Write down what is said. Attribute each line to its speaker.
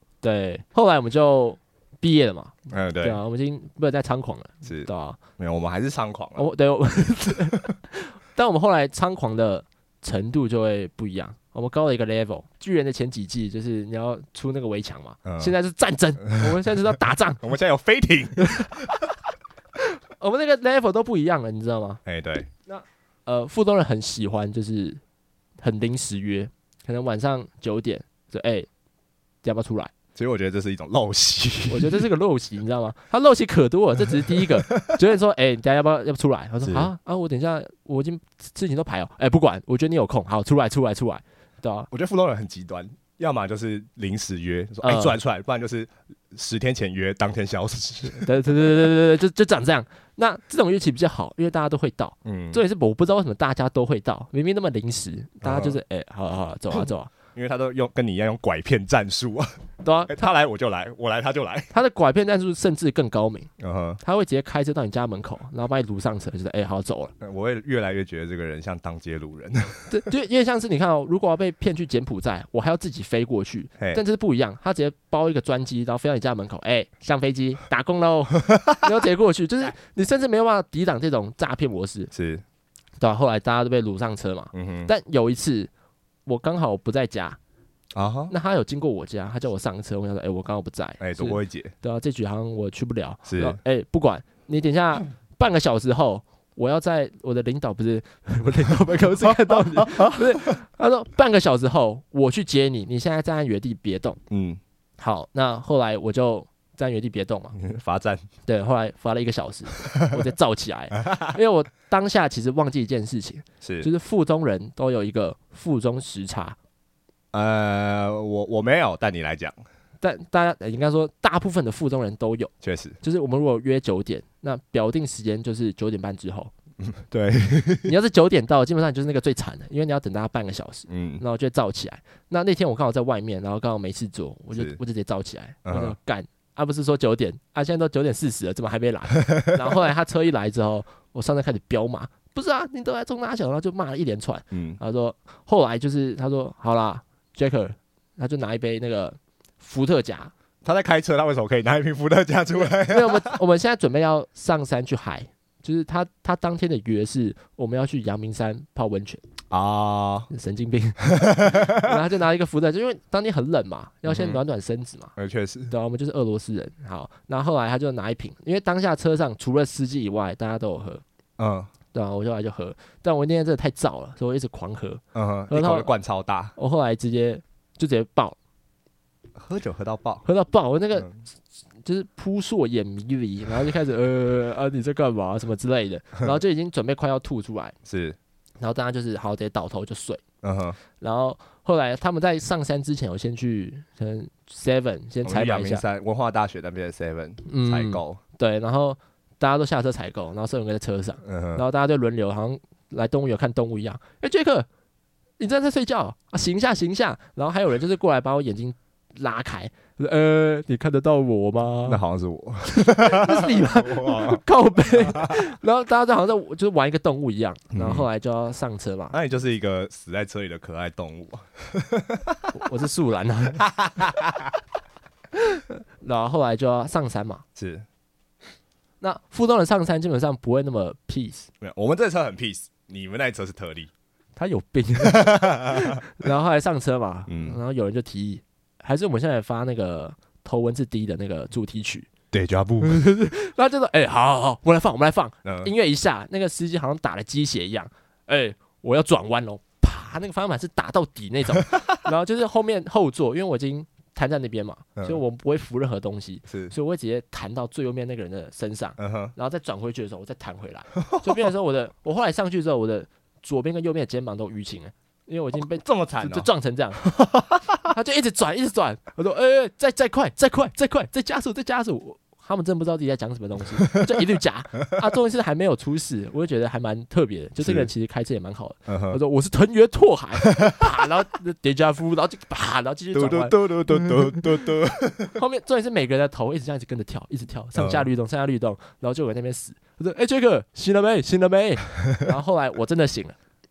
Speaker 1: 对，后来我们就毕业了嘛，
Speaker 2: 嗯，对，
Speaker 1: 对啊，我们已经不能再猖狂了，
Speaker 2: 是
Speaker 1: 对啊，
Speaker 2: 没有，我们还是猖狂了。啊
Speaker 1: 哦我对，我但我们后来猖狂的程度就会不一样。我们高了一个 level。巨人的前几季就是你要出那个围墙嘛，
Speaker 2: 嗯
Speaker 1: 现在是战争，我们现在就是要打仗，
Speaker 2: 我们现在有飞艇。
Speaker 1: 我们那个 level 都不一样了，你知道吗？
Speaker 2: 哎、对，
Speaker 1: 呃，附中人很喜欢就是很临时约，可能晚上九点就哎、要不要出来？
Speaker 2: 其实我觉得这是一种陋 习。
Speaker 1: 我觉得这是个陋习，你知道吗？他陋习可多了，这只是第一 个。九点说，哎、你等一下要不要要不要出来？他说
Speaker 2: 是
Speaker 1: 啊啊，我等一下我已经事情都排好，哎、不管，我觉得你有空，好出来出来出来，对啊，
Speaker 2: 我觉得富州人很极端，要么就是临时约，说哎、
Speaker 1: 嗯
Speaker 2: 出来出来，不然就是十天前约，当天消失。
Speaker 1: 对对对对对对，就就长这样。那这种乐器比较好，因为大家都会到。
Speaker 2: 嗯，
Speaker 1: 这也是我不知道为什么大家都会到，明明那么临时，大家就是哎、
Speaker 2: 嗯
Speaker 1: 好啊好啊 走啊走啊，
Speaker 2: 因为他都用跟你一样用拐骗战术啊，
Speaker 1: 对啊
Speaker 2: 哎。他来我就来，我来他就来。
Speaker 1: 他的拐骗战术甚至更高明，
Speaker 2: 嗯哼，
Speaker 1: 他会直接开车到你家门口，然后把你掳上车，就是哎、好走了。
Speaker 2: 嗯我会越来越觉得这个人像当街路人。
Speaker 1: 这就因为像是你看哦，如果要被骗去柬埔寨，我还要自己飞过去，
Speaker 2: 嘿
Speaker 1: 但这是不一样，他直接包一个专机，然后飞到你家门口，哎、上飞 机打工喽，然后直接过去，就是你甚至没有办法抵挡这种诈骗模式，
Speaker 2: 是，
Speaker 1: 对吧、后来大家都被掳上车嘛，
Speaker 2: 嗯哼，
Speaker 1: 但有一次我刚好不在家，
Speaker 2: 啊哈，
Speaker 1: 那他有经过我家，他叫我上车，我想说，哎、我刚好不在，
Speaker 2: 哎，
Speaker 1: 是
Speaker 2: 多会姐，
Speaker 1: 对啊，这局好像我去不了，
Speaker 2: 是
Speaker 1: 然后哎、不管你等一 下半个小时后。我要在我的领导不是 我领导办公室看到你，不是他说半个小时后我去接你，你现在站在原地别动。
Speaker 2: 嗯，
Speaker 1: 好，那后来我就站在原地别动嘛，
Speaker 2: 罚站，，
Speaker 1: 对，后来罚了一个小时，我再燥起来，因为我当下其实忘记一件事情，就是是附中人都有一个附中时差，
Speaker 2: 呃，我我没有，但你来讲，
Speaker 1: 但大家呃应该说大部分的附中人都有，
Speaker 2: 确实，
Speaker 1: 就是我们如果约九点，那表定时间就是九点半之后。
Speaker 2: 对，
Speaker 1: 你要是九点到，基本上你就是那个最惨的，因为你要等大家半个小时，
Speaker 2: 嗯，
Speaker 1: 然后就会燥起来。那那天我刚好在外面，然后刚好没事做，我就是我就直接燥起来，我
Speaker 2: 嗯哼
Speaker 1: 就干。啊，不是说九点，啊，现在都九点四十了，怎么还没来？ 然后后来他车一来之后，我上车开始飙骂，不是啊，你都在中大小，然后就骂了一连串。
Speaker 2: 嗯，
Speaker 1: 他说后来就是他说好啦，Jacker，他就拿一杯那个伏特加，
Speaker 2: 他在开车，他为什么可以拿一瓶伏特加出来？
Speaker 1: 因为我们我们现在准备要上山去海，就是他他当天的约是我们要去阳明山泡温泉，
Speaker 2: 啊，
Speaker 1: 神经 病。然后他就拿一个浮的，就因为当天很冷嘛，要
Speaker 2: 嗯
Speaker 1: 先
Speaker 2: 哼
Speaker 1: 暖暖身子嘛。
Speaker 2: 呃，确实，
Speaker 1: 对啊，我们就是俄罗斯人。好，那后来他就拿一瓶，因为当下车上除了司机以外，大家都有喝。
Speaker 2: 嗯
Speaker 1: 对啊，我就来就喝，但我那天真的太燥了，所以我一直狂喝。
Speaker 2: 嗯
Speaker 1: 喝
Speaker 2: 哼，一
Speaker 1: 到
Speaker 2: 口就灌超大，
Speaker 1: 我后来直接就直接爆，
Speaker 2: 喝酒喝到爆。
Speaker 1: 喝到爆，我那个
Speaker 2: 嗯
Speaker 1: 就是扑朔也迷离，然后就开始呃啊你在干嘛什么之类 的，然后就已经准备快要吐出来。
Speaker 2: 是，
Speaker 1: 然后大家就是好直接倒头就睡。
Speaker 2: 嗯哼，
Speaker 1: 然后后来他们在上山之前，有先去可能 Seven 先
Speaker 2: 我
Speaker 1: 采
Speaker 2: 哦
Speaker 1: 买
Speaker 2: 们去阳
Speaker 1: 一
Speaker 2: 明
Speaker 1: 下，
Speaker 2: 山文化大学那边的 Seven
Speaker 1: 嗯
Speaker 2: 采购，
Speaker 1: 对，然后大家都下车采购，然后盛文哥在车上，
Speaker 2: 嗯
Speaker 1: 然
Speaker 2: 哼，
Speaker 1: 后大家就轮流，好像来动物园看动物一样。哎、杰克，你正在睡觉啊？醒一下，醒一下。然后还有人就是过来把我眼睛拉开，就说呃，你看得到我
Speaker 2: 那
Speaker 1: 吗？
Speaker 2: 好像是我，
Speaker 1: 那是你吗？靠 背。然后大家就好像在就是玩一个动物一样，
Speaker 2: 嗯
Speaker 1: 然后后来就要上车 嘛。
Speaker 2: 那你就是一个死在车里的可爱动物。
Speaker 1: 我我是素兰啊。 然后后来就要上山嘛。
Speaker 2: 是，
Speaker 1: 那附中的上山基本上不会那么 peace，
Speaker 2: 没有，我们这车很 peace，你们那车是特例。
Speaker 1: 他有 病。然后后来上车嘛，
Speaker 2: 嗯
Speaker 1: 然后有人就提议，还是我们现在发那个头文字 D 的那个主题曲。
Speaker 2: 对，抓不，
Speaker 1: 然后就说，哎、好好好，我来放，我们来放。
Speaker 2: 嗯
Speaker 1: 音乐一下，那个司机好像打了鸡血一样，哎、我要转弯喽，啪，那个方向盘是打到底 那种。然后就是后面后座，因为我已经瘫在那边嘛，
Speaker 2: 嗯
Speaker 1: 所以我不会扶任何东西，
Speaker 2: 是，
Speaker 1: 所以我会直接弹到最右面那个人的身上。
Speaker 2: 嗯哼，
Speaker 1: 然后再转回去的时候，我再弹回来，就变成说我的，我后来上去之后，我的左边跟右边的肩膀都淤青了，因为我已经被、
Speaker 2: 这么惨
Speaker 1: 就就
Speaker 2: 哦，
Speaker 1: 撞成 这样，他就一直转，一直转，我说，哎、哎再再快，再快，再快，再加速，再加速，我他们真不知道自己在讲什么东西，就一路夹，啊，重点是还没有出事，我就觉得还蛮特别的，就这个人其实开车也蛮好的，
Speaker 2: 嗯
Speaker 1: 我
Speaker 2: 哼，
Speaker 1: 说我是藤原拓海， 啪，然后叠加夫，然后就啪，然后继续
Speaker 2: 嘟
Speaker 1: 转
Speaker 2: 嘟
Speaker 1: 弯，
Speaker 2: 嘟嘟嘟嘟嘟嘟，
Speaker 1: 后面重点是每个人的头一直这样一直跟着跳，一直跳，上下律动，上下律动，然后就有人在那边死。我说：“哎、杰克，醒了没？醒了没？”然后后来我真的醒了，